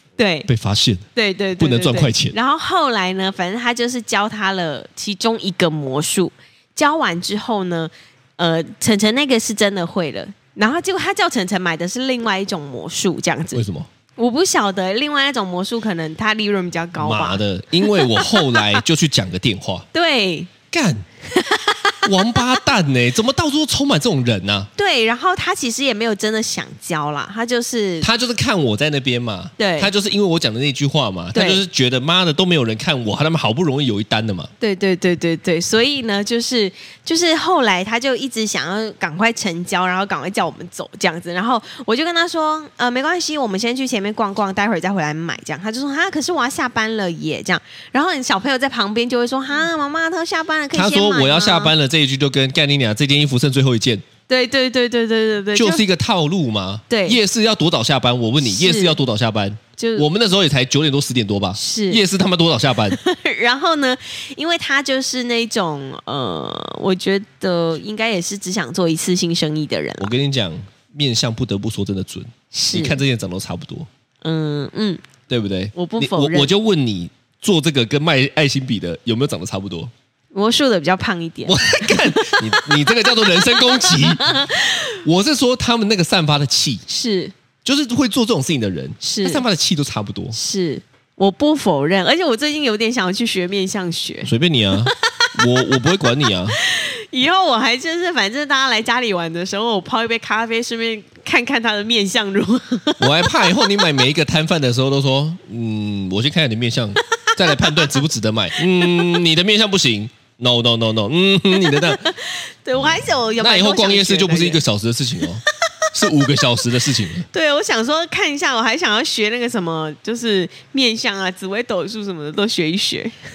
对，被发现，对对对，不能对赚对快钱然后后来呢，反正他就是教他了其中一个魔术，教完之后呢，呃，晨晨那个是真的会了。然后结果他叫晨晨买的是另外一种魔术，这样为子，什么？”我不晓得另外那种魔术可能他利润比较高吧 妈。的！因为我后来就去讲个电话，对，干，王八蛋呢、怎么到处都充满这种人啊呢、对，然后他其实也没有真的想交啦，他就是他就是看我在那边嘛，对他就是因为我讲的那句话嘛，他对就是觉得妈的都没有人看我，他们好不容易有一单的嘛，对对对对对，所以呢，就是就是后来他就一直想要赶快成交，然后赶快叫我们走这样子，然后我就跟他说，呃，没关系，我们先去前面逛逛，待会儿再回来买这样。他就说，哈，可是我要下班了耶，这样。然后你小朋友在旁边就会说，哈，妈妈，他要下班了，可以他先说买我要下吗。班了这一句就跟干你娘这件衣服剩最后一件，对对对对对对对，就是一个套路嘛。对夜市要多早下班？我问你，是夜市要多早下班？就我们那时候也才九点多十点多吧。是夜市他妈多早下班？ 然后呢，因为他就是那种呃，我觉得应该也是只想做一次性生意的人我了。跟你讲，面相不得不说真的准。是，哦你看这件长得都差不多，嗯嗯，对不对？我不你否认我我就问你，做这个跟卖爱心笔的有没有长得差不多？ 魔术的比较胖一点。我看你，你这个叫做人身攻 击。我是说他们那个散发的气，是就是会做这种事情的人，是他散发的气都差不多。是，我不否认，而且我最近有点想要去学面相学， 随便你啊，我我不会管你啊。以后我还真是，反正大家来家里玩的时候，我泡一杯咖啡，顺便看看他的面相如何。 我还怕以后你买每一个摊贩的时候都说，嗯，我先看看你的面相，再来判断值不值得买。嗯，你的面相不行，no no no no，嗯，你的那对我还是有有蛮那以多后逛想夜市学就不的是一耶个小时的事情哦，是五个小时的事情。对，我想说看一下，我还想要学那个什么，就是面相啊、紫微斗数什么的都学一学。